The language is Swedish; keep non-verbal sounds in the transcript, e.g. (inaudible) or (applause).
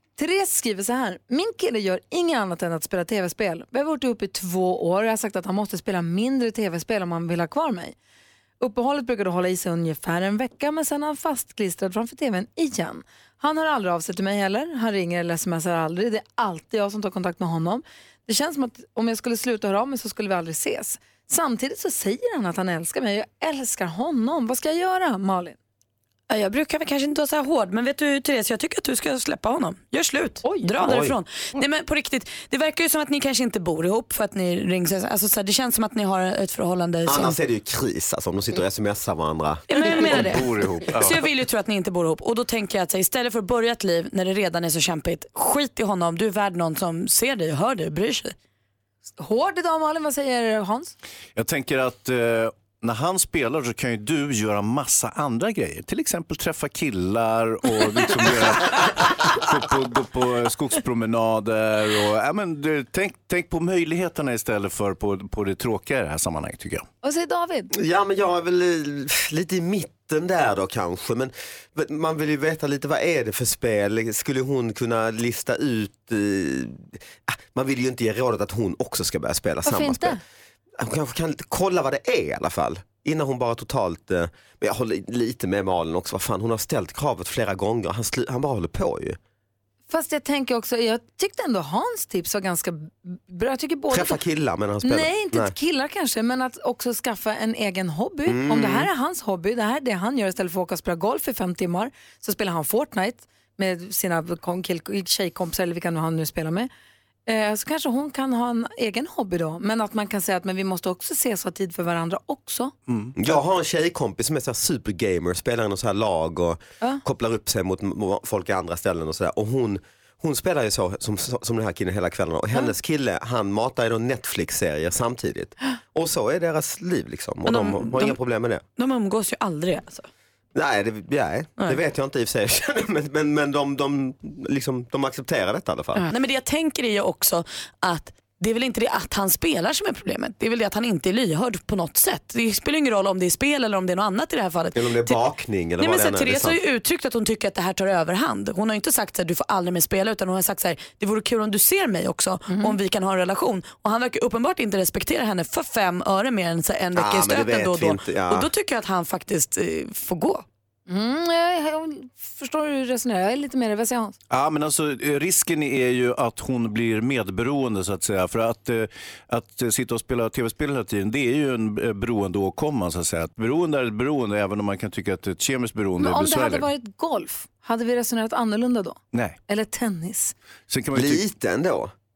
Therese skriver så här. Min kille gör inget annat än att spela tv-spel. Vi har varit ihop i två år och jag har sagt att han måste spela mindre tv-spel om han vill ha kvar mig. Uppehållet brukade hålla i sig ungefär en vecka men sen är han fastklistrad framför tvn igen. Han hör aldrig av sig till mig heller. Han ringer eller smsar aldrig. Det är alltid jag som tar kontakt med honom. Det känns som att om jag skulle sluta höra av mig så skulle vi aldrig ses. Samtidigt så säger han att han älskar mig. Jag älskar honom. Vad ska jag göra, Malin? Ja, Jag brukar väl kanske inte vara så här hård, men vet du Therese, jag tycker att du ska släppa honom. Gör slut, dra därifrån. Nej men på riktigt, det verkar ju som att ni kanske inte bor ihop för att ni rings. Alltså, så här, det känns som att ni har ett förhållande som... Mm. Annars är det ju kris alltså, om de sitter och smsar varandra. Ja, men jag menar det. Bor ihop. Ja. Så jag vill ju tro att ni inte bor ihop och då tänker jag att så här, istället för att börja ett liv när det redan är så kämpigt, skit i honom, du är värd någon som ser dig, hör dig och bryr sig. Hård idag Malin, vad säger Hans? Jag tänker att eh, när han spelar så kan ju du göra massa andra grejer. Till exempel träffa killar och liksom göra, gå, på, gå på skogspromenader. Och, ja, men, du, tänk, tänk på möjligheterna istället för på, på det tråkiga i det här sammanhanget tycker jag. Vad säger David? Ja men jag är väl i- lite i mitten där då kanske men man vill ju veta lite vad är det för spel? Skulle hon kunna lista ut? eh, ah, Man vill ju inte ge rådet att hon också ska börja spela Varför samma inte? spel. Hon kanske kan lite kolla vad det är i alla fall. Innan hon bara totalt, eh, men jag håller lite med Malin också, vad fan hon har ställt kravet flera gånger, han, slu, han bara håller på ju. Fast jag tänker också, jag tyckte ändå Hans tips var ganska bra. Jag tycker både Träffa killar men han spelar. Nej, inte killar kanske, men att också skaffa en egen hobby. Om det här är hans hobby, det här är det han gör istället för att åka och spela golf i fem timmar, så spelar han Fortnite med sina kom- kill- tjejkompisar eller vilka nu han nu spelar med. Eh, så kanske hon kan ha en egen hobby då, men att man kan säga att men vi måste också ses och ha tid för varandra också. Mm. Jag har en tjejkompis som är så här supergamer, spelar i något så här lag och kopplar upp sig mot m- folk i andra ställen och sådär. Och hon, hon spelar ju så som, som den här killen hela kvällen och hennes kille han matar ju då Netflix-serier samtidigt. Och så är deras liv liksom och Men de, de- har de- inga problem med det. De umgås ju aldrig alltså. Nej, det, nej, det vet jag inte i och för sig. (laughs) men men, men de, de, liksom, de accepterar detta i alla fall. Nej, men det jag tänker är ju också att Det är väl inte det att han spelar som är problemet. Det är väl det att han inte är lyhörd på något sätt. Det spelar ingen roll om det är spel eller om det är något annat i det här fallet. Eller om det är Till- bakning eller Nej, men vad det så än här, är, Therese det har är ju sant. uttryckt att hon tycker att det här tar överhand. Hon har ju inte sagt att du får aldrig mer spela utan hon har sagt så här, det vore kul om du ser mig också om vi kan ha en relation. Och han verkar uppenbart inte respektera henne för fem öre mer än så här en Ja, vecka i Ah, men det stöten vet då och vi då. inte, ja. Och då tycker jag att han faktiskt eh, får gå. Mm, jag, jag förstår hur du resonerar. Jag är lite mer, vad säger Hans? Ja, men alltså, eh, risken är ju att hon blir medberoende så att säga. För att, eh, att eh, sitta och spela tv-spel hela tiden, det är ju en eh, beroendeåkomma så att säga. Att beroende är ett beroende även om man kan tycka att ett kemiskt beroende Men är om det hade besvärligare. varit golf, hade vi resonerat annorlunda då? Nej, Eller tennis? sen kan man ju tycka... Liten då.